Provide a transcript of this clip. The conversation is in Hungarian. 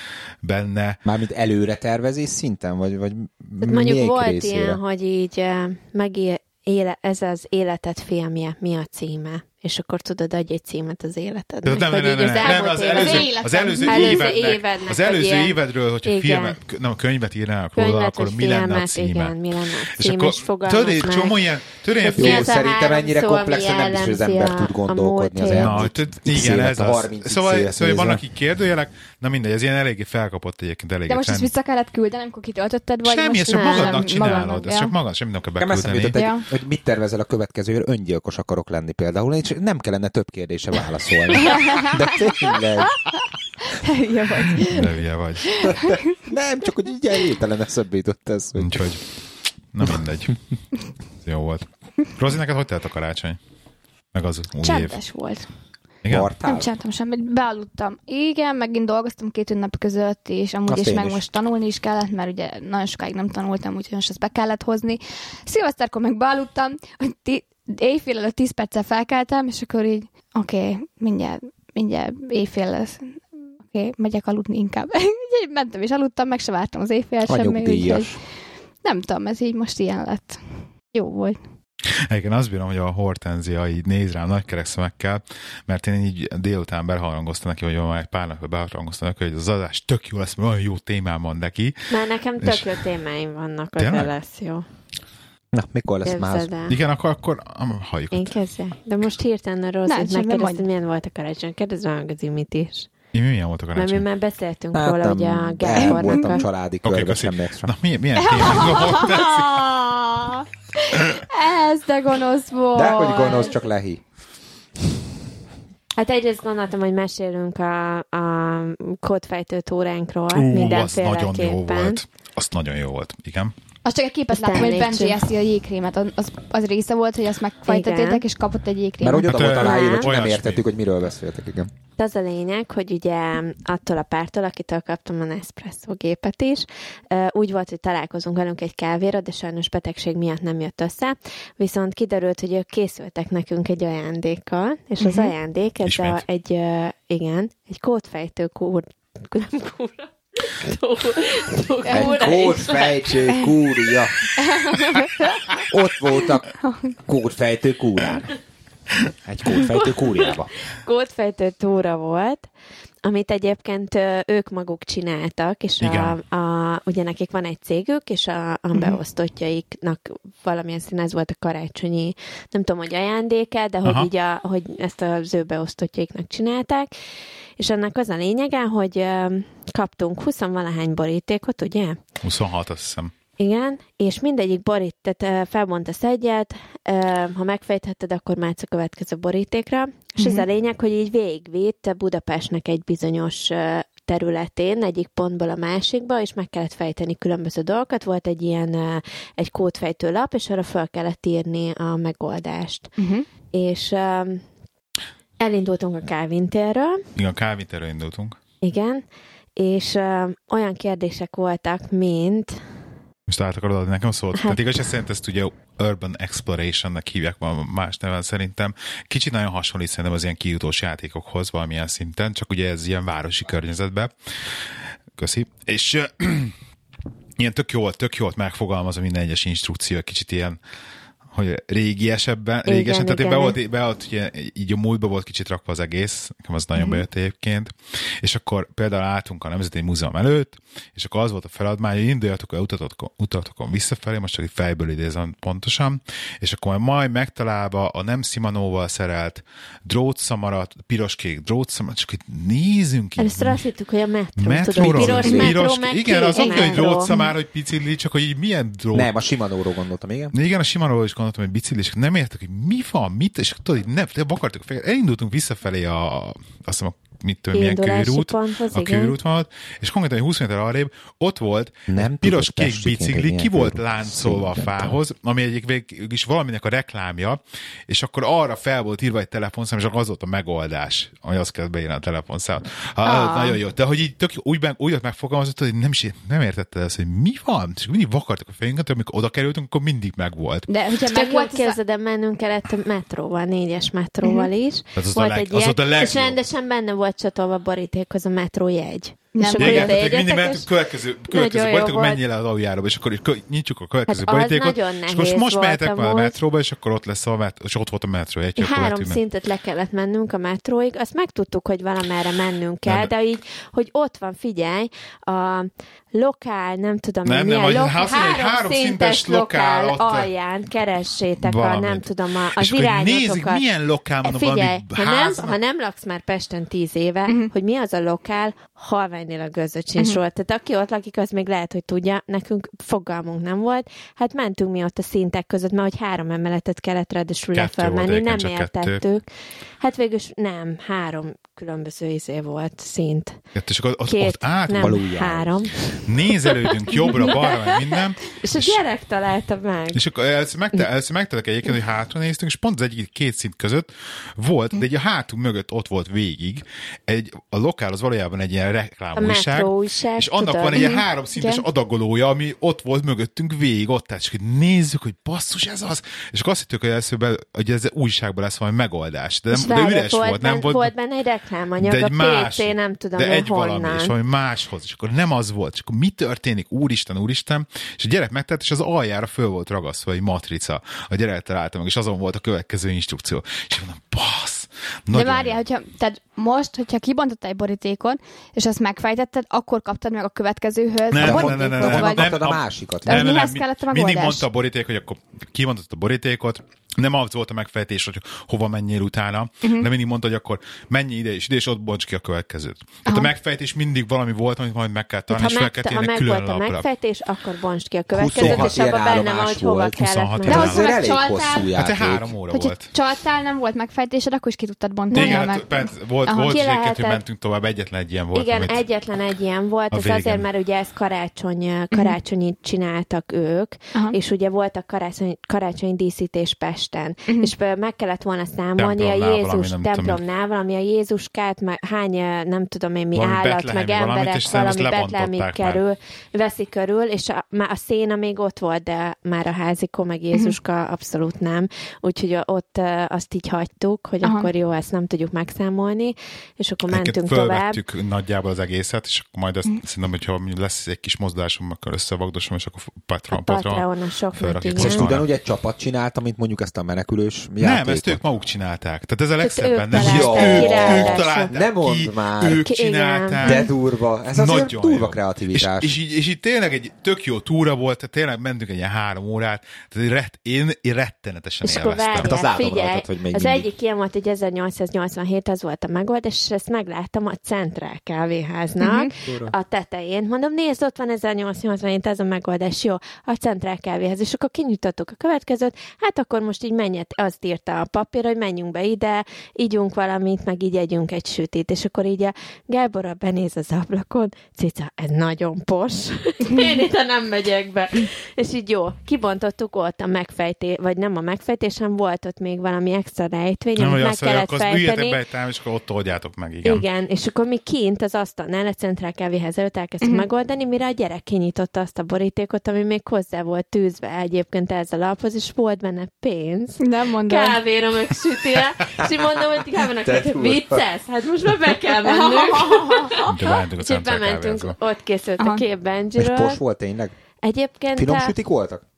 benne. Mármint előre tervezés szinten, vagy, vagy Hát Mondjuk volt részére? ilyen, hogy így eh, megél, éle, ez az életed filmje, mi a címe? És akkor tudod, adj egy címet az De életednek. nem, nem, Hogy nem, így nem, nem, az, előző, az előző, Előző évednek, évednek az előző ilyen- évedről, hogyha Igen. filmet, nem, könyvet írnának róla, akkor mi lenne a címe? igen, mi lenne a és cím, akkor és fogalmaz tudod, egy csomó ilyen, tudod, ilyen az a szerintem ennyire szó, komplex, ami hogy nem hogy az ember tud gondolkodni az elmúlt igen, ez az. 30 x Szóval, szóval vannak így kérdőjelek, na mindegy, ez ilyen eléggé felkapott egyébként, eléggé De most ezt vissza kellett küldeni, amikor kitöltötted, vagy Semmi, ezt csak nem, magadnak nem, csinálod, ezt csak magad, semmi nem kell beküldeni. hogy mit tervezel a következő öngyilkos akarok lenni például, és nem kellene több kérdése válaszolni. De tényleg, Hülye vagy. De hülye vagy. nem, csak hogy így elvételen eszembe jutott ez. Hogy... Úgyhogy, na mindegy. Ez jó volt. Rozi, neked hogy telt a karácsony? Meg az új év. Csendes volt. Igen? Martál? Nem csináltam semmit, bealudtam. Igen, megint dolgoztam két ünnep között, és amúgy Azt is meg is. most tanulni is kellett, mert ugye nagyon sokáig nem tanultam, úgyhogy most ezt be kellett hozni. Szilveszterkor meg bealudtam, hogy ti, éjfél előtt 10 perccel felkeltem, és akkor így, oké, okay, mindjárt, mindjárt éjfél lesz. Oké, okay, megyek aludni inkább. Így mentem és aludtam, meg se vártam az éjfél semmi. úgyhogy Nem tudom, ez így most ilyen lett. Jó volt. Egyébként azt bírom, hogy a Hortenzia így néz rám nagy kerek szemekkel, mert én így délután beharangoztam neki, vagy már egy pár napja beharangoztam neki, hogy az adás tök jó lesz, mert olyan jó témám van neki. Mert nekem És- tök jó témáim vannak, hogy lesz jó. Na, mikor lesz már? Igen, akkor, akkor halljuk. Én kezdjek. De most hirtelen a megkérdezted, baj. milyen volt a karácsony. Kérdezd meg az Imit is. Én milyen volt a Mert mi karácsony? már beszéltünk Hát róla, nem, ugye a Gábornak voltam a... családi körbe, köszi. semmi extra. Na, milyen, milyen Hortenzia? Ez de gonosz volt. De hogy gonosz, csak lehi. Hát egyrészt gondoltam, hogy mesélünk a, a kódfejtő túránkról Ú, az mindenféleképpen. nagyon jó volt. Az nagyon jó volt, igen. Az csak egy képet Aztán láttam, hogy. Benji eszi a jégkrémet. Az, az, része volt, hogy azt. Hát és kapott egy Mert jégkrémet. hogy oda Hát, volt ö, aláírva, csak nem értettük, hogy miről beszéltek, igen. Az a lényeg, hogy ugye attól a pártól, akitől kaptam a Nespresso gépet is, úgy volt, hogy találkozunk velünk egy kávéra, de sajnos betegség miatt nem jött össze, viszont kiderült, hogy ők készültek nekünk egy ajándékkal, és az Mhm. ajándék, ez a, egy, igen, egy kódfejtő kúr, nem kúra, Egy kódfejtő kúria. Ott voltak kódfejtő kúrán. Egy kódfejtő kúriába. kódfejtő túra volt, amit egyébként ők maguk csináltak, és a, Igen. a, ugye nekik van egy cégük, és a, a beosztottjaiknak valamilyen szín ez volt a karácsonyi, nem tudom, hogy ajándéke, de hogy Aha. így a, hogy ezt az ő beosztottjaiknak csinálták, és ennek az a lényege, hogy kaptunk 20 valahány borítékot, ugye? 26, azt hiszem. Igen, és mindegyik borít, tehát felbontasz egyet, ha megfejthetted, akkor mehetsz a következő borítékra, és ez a lényeg, hogy így végigvitt Budapestnek egy bizonyos területén, egyik pontból a másikba, és meg kellett fejteni különböző dolgokat. Volt egy ilyen, egy kódfejtő lap, és arra fel kellett írni a megoldást. Uh-huh. És ö, elindultunk a Calvin térről, Igen, Káviterről indultunk. igen, és ö, olyan kérdések voltak, mint Most át akarod adni nekem szót? Hát- Tehát szerint ezt ugye Urban Exploration-nek hívják van más neven szerintem. Kicsit nagyon hasonlít szerintem az ilyen kijutós játékokhoz valamilyen szinten, csak ugye ez ilyen városi környezetben. Köszi. És ilyen tök jó volt, tök jó volt megfogalmazva minden egyes instrukció, kicsit ilyen hogy régiesebben, Igen, régiesen, tehát igen. be volt, be volt ugye, így a múltba volt kicsit rakva az egész, nekem az nagyon Mhm. bejött egyébként, és akkor például álltunk a Nemzeti Múzeum előtt, és akkor az volt a feladmány, hogy induljatok el utatokon, utatokon visszafelé, most csak így fejből idézem pontosan, és akkor majd megtalálva a nem szimanóval szerelt drótszamarat, piros-kék drótszamarat, csak itt nézünk így. először azt hittük, hogy a metró, Metróról, tudod, piros piros- metró, meg igen, az oké, hogy drótszamár, hogy picili, csak hogy így milyen drót. Nem, a Simanóról gondoltam, igen. Igen, a Simanóról is gondoltam, hogy bicikli, és nem értek, hogy mi van, mit, és tudod, nem, nem akartuk, fel- elindultunk visszafelé a, azt hiszem, a mit tudom, milyen ponthoz, a körút volt, és konkrétan egy 20 méter arrébb ott volt Nem piros kék hogy bicikli, ki volt láncolva a fához, ami egyik végig is valaminek a reklámja, és akkor arra fel volt írva egy telefonszám, és akkor az volt a megoldás, ami azt kellett beírni a telefonszámot. Ha, Ah. Nagyon jó. De hogy így tök úgy, úgy ott megfogalmazott, hogy nem, is, nem értette ezt, hogy mi van, és mindig vakartak a fejünket, hogy amikor oda kerültünk, akkor mindig megvolt. De hogyha Csak meg jól volt ez a... képzeld, mennünk kellett a metróval, négyes metróval is. Tehát az a volt leg- egy az ilyen, a legjobb. és rendesen benne volt csatolva a borítékhoz a metrójegy. Nem. és akkor Igen, tehát, hogy mindig és következő, következő volt. menjél le az aluljáróba, és akkor nyitjuk a következő Hát borítékot, nagyon és nehéz most volt mehetek már a metróba, és akkor ott lesz a metró, és ott volt a metró, egy Három szintet le kellett mennünk a metróig, azt megtudtuk, hogy valamerre mennünk kell, de így, hogy ott van, figyelj, a lokál, nem tudom, Nem, nem, nem, milyen hogy lok, három- három, három szintes szintes lokál lokál ott- alján keressétek a, Valamit. nem tudom, a, és az nézik, irányatokat. milyen lokál, mondom, Figyelj, ha nem, ha nem laksz már Pesten tíz éve, Mhm. uh-huh. hogy mi az a lokál, halványnél a gőzöcsinsról. Uh-huh. Tehát aki ott lakik, az még lehet, hogy tudja, nekünk fogalmunk nem volt. Hát mentünk mi ott a szintek között, mert hogy három emeletet kellett ráadásul Kettő egyébként nem kettő. értettük. Hát végülis nem, három különböző izé volt szint. És akkor ott, Két, ott át, nem, három. Nézelődünk jobbra, balra, meg minden, És a gyerek találta meg. És akkor először, megte, először megtelek egyébként, hogy hátra néztünk, és pont az egyik két szint között volt, de egy a hátunk mögött ott volt végig, egy, a lokál az valójában egy ilyen A reklámújság, újság, és annak tudod? van egy ilyen Mhm. három szintes Igen. adagolója, ami ott volt mögöttünk végig, ott és hogy nézzük, hogy basszus, ez az, és akkor azt hittük, hogy először be, hogy ez újságban lesz valami megoldás, de, nem, de üres volt, nem benne, volt, volt benne egy reklámanyag, de egy a más, PC, nem tudom de egy honnan. valami, és valami máshoz, és akkor nem az volt, és akkor mi történik, úristen, úristen, és a gyerek megtett, és az aljára föl volt ragasztva egy matrica. A gyerek találta meg, és azon volt a következő instrukció. És mondom, bassz, De nagyon várjál, hogyha, tehát most, hogyha kibontottál egy borítékot, és azt megfejtetted, akkor kaptad meg a következőhöz Nem, a nem, borítékot, nem, nem, nem, Honnan vagy... nem. kaptad a a- másikat? Nem, mihez kellett a mindig megoldás? mondta a boríték, hogy akkor kimondott a borítékot, nem az volt a megfejtés, hogy hova menjél utána, uh-huh. de mindig mondta, hogy akkor menj ide és ide, és ott bonts ki a következőt. Tehát a megfejtés mindig valami volt, amit majd meg kell találni, Ha, és fel meg, kell ha tenni meg külön volt a lapra. megfejtés, akkor bontsd ki a következőt, 26 és abban benne van, hogy hova kellett 26 menni. De hogyha elég megcsaltál- hosszú Hát három óra Hogyha volt. csaltál, nem volt megfejtésed, akkor is ki tudtad bontani. Igen, a hát, meg... persze, volt, Aha. volt lehetett- hogy mentünk tovább, egyetlen egy ilyen volt. Igen, amit... egyetlen egy ilyen volt, ez azért, mert ugye ezt karácsony, karácsonyit csináltak ők, Aha. és ugye voltak karácsony, karácsonyi díszítés Pesten, és ö, meg kellett volna számolni a Jézus valami, templomnál, valami a Jézuskát, meg hány, nem tudom én mi Valami állat, betlehemi meg emberek, és valami már. kerül, veszi körül, és a, a széna még ott volt, de már a házikó, meg Jézuska abszolút nem. Úgyhogy ott azt így hagytuk, hogy Aha. akkor jó, ezt nem tudjuk megszámolni, és akkor Egyébként mentünk tovább. nagyjából az egészet, és akkor majd ezt szerintem, hogyha lesz egy kis mozdulásom, akkor összevagdosom, és akkor Patreon, A Patreon. Igen. És Most ugyanúgy egy csapat csinált, mint mondjuk ezt a menekülős Nem, játékot? ezt ők maguk csinálták. Tehát ez a ők legszebb benne, hogy találták ezt ki ők, ők találták Ne mondd ki, már. ők csinálták. De durva. Ez azért Nagyon durva kreativitás. És, és, és így tényleg egy tök jó túra volt, tehát tényleg mentünk egy ilyen három órát, tehát én, én rettenetesen És akkor élveztem. Hát az várjál, figyelj, rajtad, hogy még az mindig. egyik ilyen volt, hogy 1887, az volt a megoldás, és ezt megláttam a Centrál kávéháznak Mhm. a tetején. Mondom, nézd, ott van 1887, ez a megoldás, jó, a Centrál kávéház. És akkor kinyitottuk a következőt, hát akkor most így menjet, azt írta a papír, hogy menjünk be ide, ígyunk valamit, meg így együnk egy sütit. És akkor így a Gábor benéz az ablakon, cica, ez nagyon pos. Én ide nem megyek be. És így jó, kibontottuk ott a megfejtés, vagy nem a megfejtés, hanem volt ott még valami extra rejtvény, Nem, amit meg azt kellett akkor fejteni. be egy tám, és akkor ott oldjátok meg, igen. Igen, és akkor mi kint az asztalnál a centrál kávéhez előtt elkezdtük uh-huh. megoldani, mire a gyerek kinyitotta azt a borítékot, ami még hozzá volt tűzve egyébként ez a laphoz, és volt benne pénz. Nem mondod. Kávéra meg sütire, és így mondom, hogy Gábornak, hogy vicces, hát most már be kell mennünk. De bementünk a És ott készült a Aha. kép És Benjiről. pos volt tényleg? Egyébként Finom a- sütik voltak?